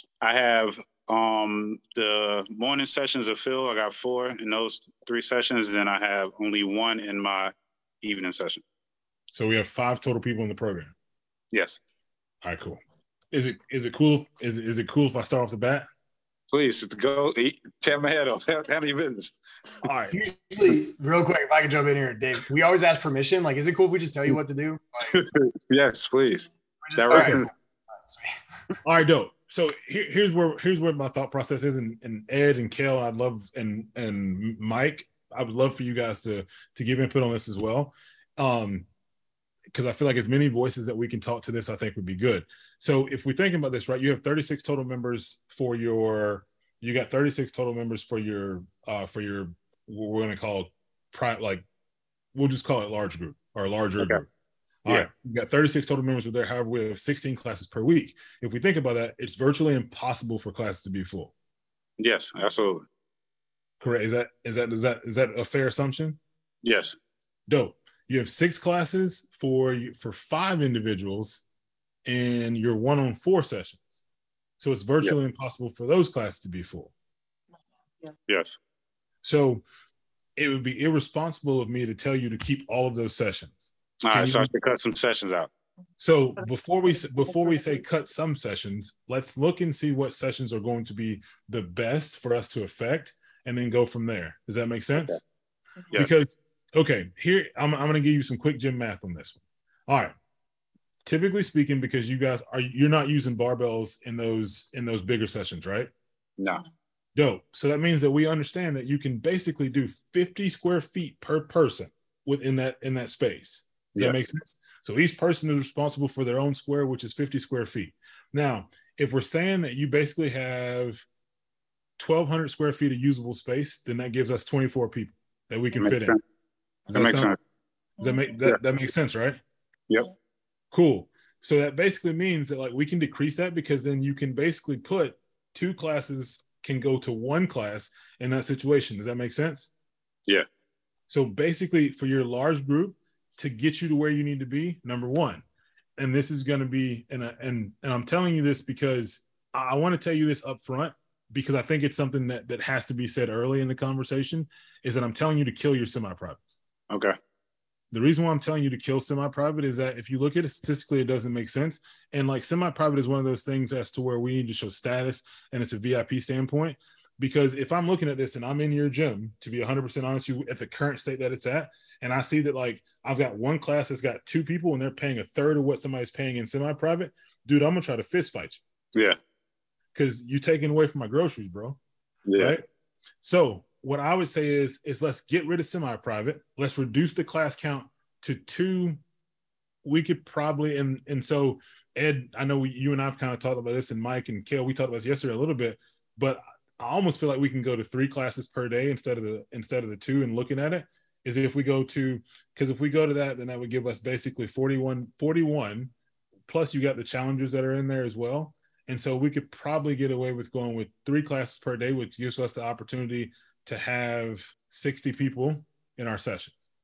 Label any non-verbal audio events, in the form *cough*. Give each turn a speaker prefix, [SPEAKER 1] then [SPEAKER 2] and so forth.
[SPEAKER 1] I have um the morning sessions of Phil. I got four in those three sessions. Then I have only one in my evening session.
[SPEAKER 2] So we have five total people in the program.
[SPEAKER 1] Yes.
[SPEAKER 2] All right, cool. Is it is it cool? Is it, is it cool if I start off the bat?
[SPEAKER 1] Please go eat, tear my head off. Handle your business.
[SPEAKER 2] All right.
[SPEAKER 3] Usually, real quick, if I could jump in here, Dave, we always ask permission. Like, is it cool if we just tell you what to do? Like, *laughs*
[SPEAKER 1] yes, please.
[SPEAKER 3] we're just, all, right. *laughs*
[SPEAKER 2] all right, dope. So here, here's where here's where my thought process is, and, and Ed and Kale, I'd love and and Mike, I would love for you guys to to give input on this as well, um, because I feel like as many voices that we can talk to this, I think would be good. So if we're thinking about this, right, you have 36 total members for your, you got 36 total members for your uh for your what we're gonna call private like we'll just call it large group or larger
[SPEAKER 1] Okay.
[SPEAKER 2] group. All
[SPEAKER 1] Yeah.
[SPEAKER 2] right, we got 36 total members with there. However, we have 16 classes per week. If we think about that, it's virtually impossible for classes to be full.
[SPEAKER 1] Yes, absolutely.
[SPEAKER 2] Correct? Is that is that is that is that a fair assumption?
[SPEAKER 1] Yes.
[SPEAKER 2] Dope. You have six classes for for five individuals, and you're one on four sessions. So it's virtually impossible for those classes to be full.
[SPEAKER 1] Yes.
[SPEAKER 2] So it would be irresponsible of me to tell you to keep all of those sessions.
[SPEAKER 1] All
[SPEAKER 2] Can
[SPEAKER 1] right. So I should cut some sessions out.
[SPEAKER 2] So before we before we say cut some sessions, let's look and see what sessions are going to be the best for us to affect, and then go from there. Does that make sense?
[SPEAKER 1] Yes.
[SPEAKER 2] Because okay, here I'm I'm going to give you some quick gym math on this one. All right. Typically speaking, because you guys are you're not using barbells in those in those bigger sessions, right?
[SPEAKER 1] No.
[SPEAKER 2] Dope. So that means that we understand that you can basically do 50 square feet per person within that in that space. Does
[SPEAKER 1] Yeah.
[SPEAKER 2] that make sense? So each person is responsible for their own square, which is 50 square feet. Now, if we're saying that you basically have 1,200 square feet of usable space, then that gives us 24 people that we can
[SPEAKER 1] That
[SPEAKER 2] fit
[SPEAKER 1] makes
[SPEAKER 2] in.
[SPEAKER 1] sense.
[SPEAKER 2] Does
[SPEAKER 1] That makes
[SPEAKER 2] sound-
[SPEAKER 1] sense.
[SPEAKER 2] Does that make that,
[SPEAKER 1] Yeah.
[SPEAKER 2] that makes sense, right?
[SPEAKER 1] Yep.
[SPEAKER 2] Cool. So that basically means that like we can decrease that because then you can basically put two classes can go to one class in that situation. Does that make sense?
[SPEAKER 1] Yeah.
[SPEAKER 2] So basically, for your large group to get you to where you need to be, number one, and this is going to be, and and and I'm telling you this because I, I want to tell you this up front because I think it's something that that has to be said early in the conversation. Is that I'm telling you to kill your semi-privates.
[SPEAKER 1] Okay.
[SPEAKER 2] The reason why I'm telling you to kill semi-private is that if you look at it statistically, it doesn't make sense. And like semi-private is one of those things as to where we need to show status and it's a VIP standpoint. Because if I'm looking at this and I'm in your gym, to be 100% honest, with you at the current state that it's at, and I see that like I've got one class that's got two people and they're paying a third of what somebody's paying in semi-private, dude, I'm gonna try to fist fight you
[SPEAKER 1] Yeah.
[SPEAKER 2] because you're taking away from my groceries, bro
[SPEAKER 1] Yeah.
[SPEAKER 2] right? So what I would say is is let's get rid of semi-private. Let's reduce the class count to two. We could probably and and so Ed, I know we, you and I've kind of talked about this, and Mike and Kale, we talked about this yesterday a little bit, but I almost feel like we can go to three classes per day instead of the instead of the two. And looking at it is if we go to because if we go to that, then that would give us basically 41, 41 plus you got the challengers that are in there as well. And so we could probably get away with going with three classes per day, which gives us the opportunity to have 60 people in our sessions.